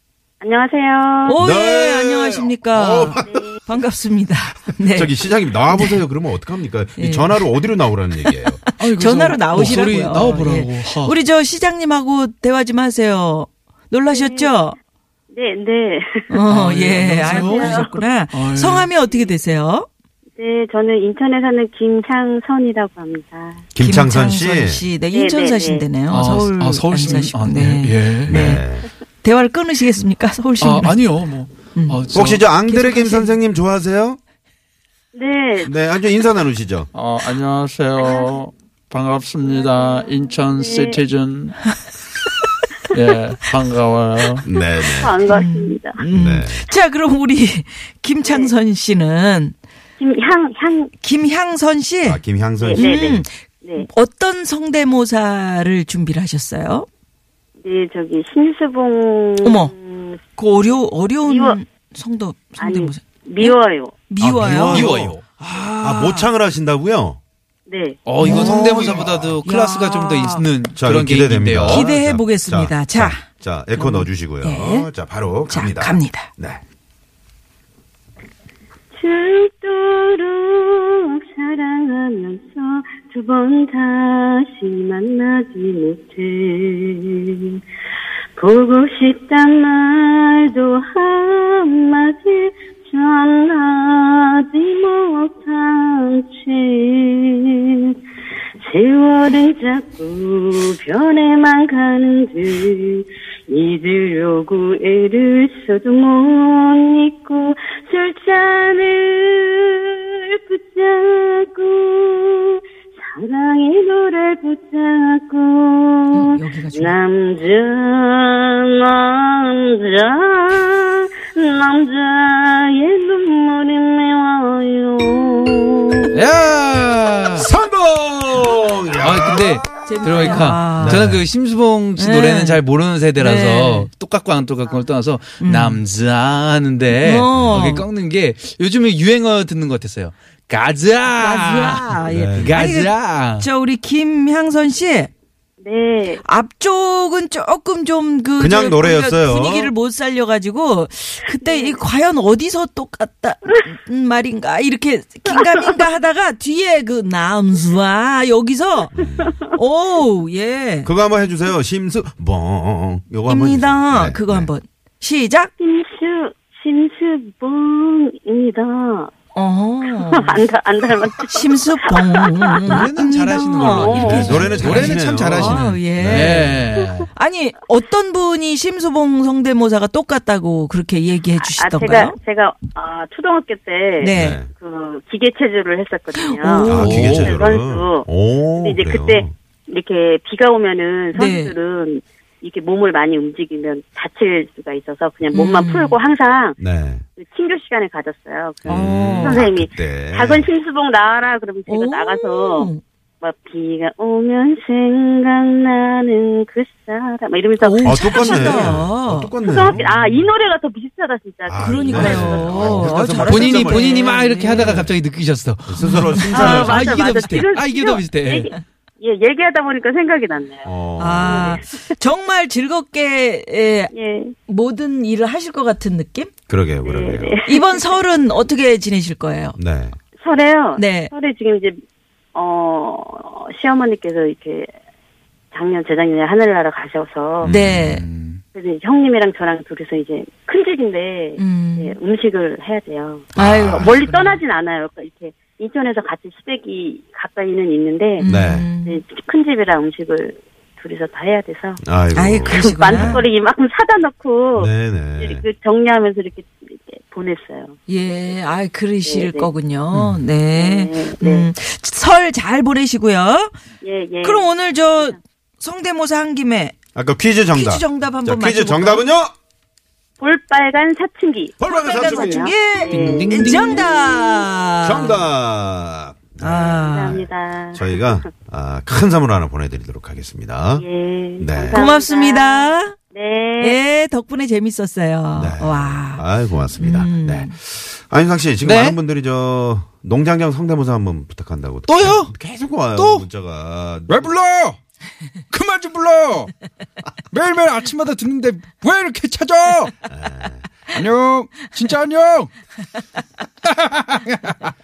안녕하세요. 오, 예, 네. 어. 안녕하십니까. 반갑습니다. 네. 저기 시장님 나와보세요. 그러면 어떡합니까? 이 전화로 어디로 나오라는 얘기예요? 아니, 그래서 어, 뭐 전화로 나오시라고요. 목소리 나와보라고. 예. 하. 우리 저 시장님하고 대화 좀 하세요. 놀라셨죠? 네, 네. 어, 아, 예. 예, 아, 안녕하세요. 그러셨구나. 아, 예. 성함이 어떻게 되세요? 네, 저는 인천에 사는 김창선이라고 합니다. 김창선 씨. 네, 네, 인천 네, 사신대네요. 아, 서울 아, 서울시. 안 사시고. 아, 네. 네. 예. 네. 대화를 끊으시겠습니까? 서울시. 아, 아니요, 뭐. 음. 아, 저- 혹시 저 앙드레 김 선생님 좋아하세요? 네, 네, 아주 인사 나누시죠. 어, 안녕하세요. 반갑습니다. 인천 시티즌. 예, 반가워요. 네, 반갑습니다. 음. 네. 네. 자, 그럼 우리 김창선 씨는 김향, 향, 김향선 씨 아, 김향선 씨. 네, 네, 음. 네. 어떤 성대모사를 준비를 하셨어요? 네, 저기, 신수봉. 어머. 그 어려 어려운 미워. 성도 아니, 성대모사 미워요. 미워요. 아, 미워요. 미워요. 아, 모창을 하신다고요? 네. 어, 이건 성대모사보다도 클래스가 좀 더 있는 자, 그런 그럼 게 있는데요. 기대됩니다. 기대해 보겠습니다. 자, 자. 자, 에코 넣어주시고요. 예. 자, 바로 자, 갑니다. 갑니다. 네. 죽도록 사랑하면서 두 번 다시 만나지 못해. 보고 싶단 말도 한마디 전하지 못한 채 세월은 자꾸 변해만 가는 듯 잊으려고 애를 써도 못 잊고 술잔을 붙잡고 사랑의 노래 붙잡고 여- 여기가 좋아. 남자 남자 남자의 눈물이 매워요 야! 성공! 네. 아, 근데 재밌다. 들어보니까 아. 저는 그 심수봉 씨 노래는 네. 잘 모르는 세대라서 네. 음. 똑같고 안 똑같고 걸 떠나서 남자 하는데 어. 거기 꺾는 게 요즘에 유행어 듣는 것 같았어요. 아, 가자! 가자. 네. 예. 아니, 그- 가자! 저 우리 김향선 씨 네 앞쪽은 조금 좀 그 그냥 노래였어요. 분위기를 못 살려가지고 그때 이 과연 어디서 똑같다 음, 말인가 이렇게 긴가민가 하다가 뒤에 그 남수아 여기서 오예 그거 한번 해주세요. 심수, 멍. 요거 한번. 입니다. 해주세요. 네, 그거 네. 한번 시작. 심수 심수봉입니다 어 안, 닮- 안 닮았죠 심수봉 음, 노래는 잘하시는 걸로. 알고 네, 있어요. 노래는 노래는 참 잘하시네요. 잘하시는. 아, 그 예. 네. 아니 어떤 분이 심수봉 성대모사가 똑같다고 그렇게 얘기해 아 주시던가요? 제가 제가 아 초등학교 때 네. 네. 그 기계 체조를 했었거든요. 아, 오. 기계 체조를. 선수. 오. 네, 근데 이제 그래요. 그때 이렇게 비가 오면은 네. 선수들은 이렇게 몸을 많이 움직이면 다칠 수가 있어서 그냥 몸만 음. 풀고 항상 네. 음, 그 친교 시간을 가졌어요. 아, 그 어. 선생님이 그때. 작은 심수봉 나와라 그러면 제가 오. 음. 나가서 막 비가 오면 생각나는 그 사람 막 이러면서 오, 아, 똑같네. 잘하신다. 아, 똑같네. 초등학교 아 이 노래가 더 비슷하다 진짜. 아, 그렇죠. 그러니까요. 네. 아, 잘하셨다. 본인이, 말이에요. 본인이 막 이렇게 네. 하다가 갑자기 느끼셨어. 예. 스스로 아, 칭찬을. 아, 맞아, 이게 더 맞아. 비슷해. 지금 아, 이게 더 비슷해. 네. 얘기, 예, 얘기하다 보니까 생각이 났네요. 어. 아, 정말 즐겁게 예, 예. 모든 일을 하실 것 같은 느낌? 그러게요, 네. 그러게요. 이번 설은 어떻게 지내실 거예요? 네. 설에요? 네. 설에 지금 이제, 어, 시어머니께서 이렇게 작년, 재작년에 하늘나라 가셔서, 네. 음. 그래서 이제 형님이랑 저랑 둘이서 이제 큰 집인데, 음. 이제 음식을 해야 돼요. 아유. 어, 멀리 떠나진 않아요. 그러니까 이렇게 인천에서 같이 시댁이 가까이는 있는데, 음. 네. 이제 큰 집이라 음식을 둘이서 다 해야 돼서, 아이고. 아이, 그러시구나. 만두거리 이만큼 사다 놓고, 네네. 이렇게 그 정리하면서 이렇게, 이렇게 보냈어요. 예, 아 그러실 네, 네. 거군요. 네. 네, 네. 음, 설 잘 보내시고요. 예, 예. 그럼 어- 오늘 저 성대모사 한 김에 아까 퀴즈 정답. 퀴즈 정답 한번 자, 퀴즈 맞춰볼까요? 정답은요? 볼빨간 사춘기. 벌방의 빨간 사춘기. 사춘기 딩딩딩. 정답. 정답. 네. 아, 감사합니다. 저희가 아, 큰 선물 하나 보내드리도록 하겠습니다. 예. 네. 감사합니다. 고맙습니다. 네. 예, 덕분에 재밌었어요. 네. 와. 아이, 고맙습니다. 네. 안윤상 씨, 지금 네? 많은 분들이 저, 농장장 성대모사 한번 부탁한다고. 또요? 계속 와요. 또? 문자가. 왜 불러? 그만 좀 불러! 매일매일 아침마다 듣는데 왜 이렇게 찾아? 안녕! 진짜 안녕!